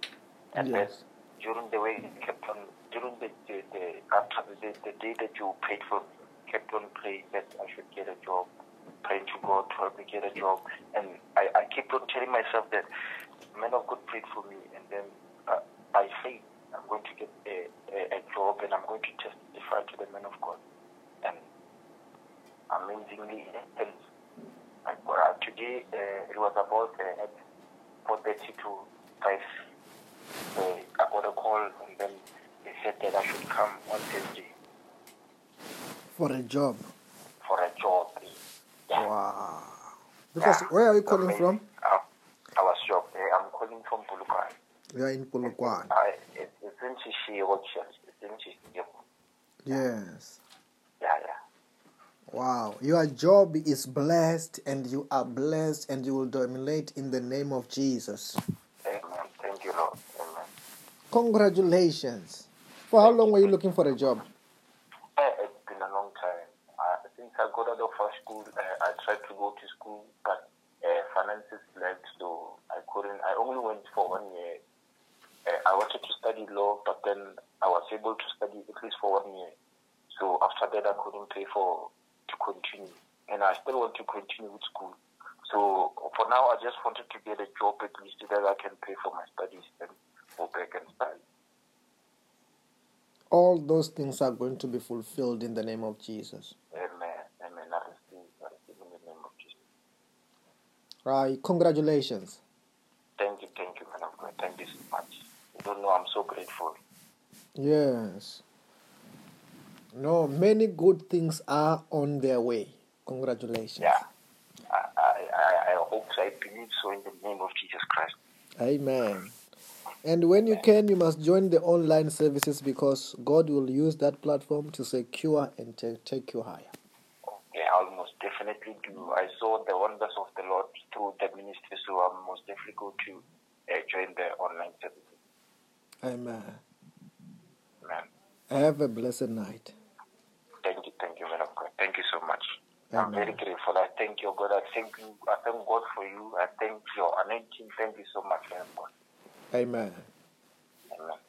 And then Yes. during the way, you kept on, during the, the, the, after the, the day that you prayed for me, kept on praying that I should get a job, praying to God to help me get a job. And I, I kept on telling myself that, man of God prayed for me. And then uh, by faith, I'm going to get a, a, a job and I'm going to testify to the man of God. And amazingly, it happened. Like, uh, today, uh, it was about uh, at 4.30 to 5. Uh, I got a call and then they said that I should come on Thursday For a job. for a job. Yeah. Wow. Because Yeah. where are you calling Amazing. from? Uh, I was shocked. Uh, I'm calling from Bulukai. You are in Polokwane. I it, it's in Chishiro, Church. It's in Chishiro. Yes. Yeah, yeah. Wow. Your job is blessed and you are blessed and you will dominate in the name of Jesus. Amen. Thank you, Lord. Amen. Congratulations. For how long were you looking for a job? Uh, it's been a long time. Uh, since I got out of high school, uh, I tried to go to school, but uh, finances left, so I couldn't. I only went for one year. Uh, I wanted to study law, but then I was able to study at least for one year. So after that, I couldn't pay for to continue, and I still want to continue with school. So for now, I just wanted to get a job at least so that I can pay for my studies and go back and study. All those things are going to be fulfilled in the name of Jesus. Amen. Amen. uh, I receive. I receive in the name of Jesus. Right. Congratulations. Thank you, thank you, man of God. Thank you so much. You don't know, I'm so grateful. Yes. No, many good things are on their way. Congratulations. Yeah. I, I, I- I hope, I believe so in the name of Jesus Christ. Amen. And when you can, you must join the online services because God will use that platform to secure and ta- take you higher. Yeah, I'll most definitely do. I saw the wonders of the Lord through the ministry, so I'm most definitely going to uh, join the online service. Amen. Amen. Have a blessed night. Thank you, thank you, man of God. Thank you so much. I'm Amen. very grateful. I thank you, God. I thank you. I thank God for you. I thank your anointing. Thank you so much, man of God. Amen. Amen.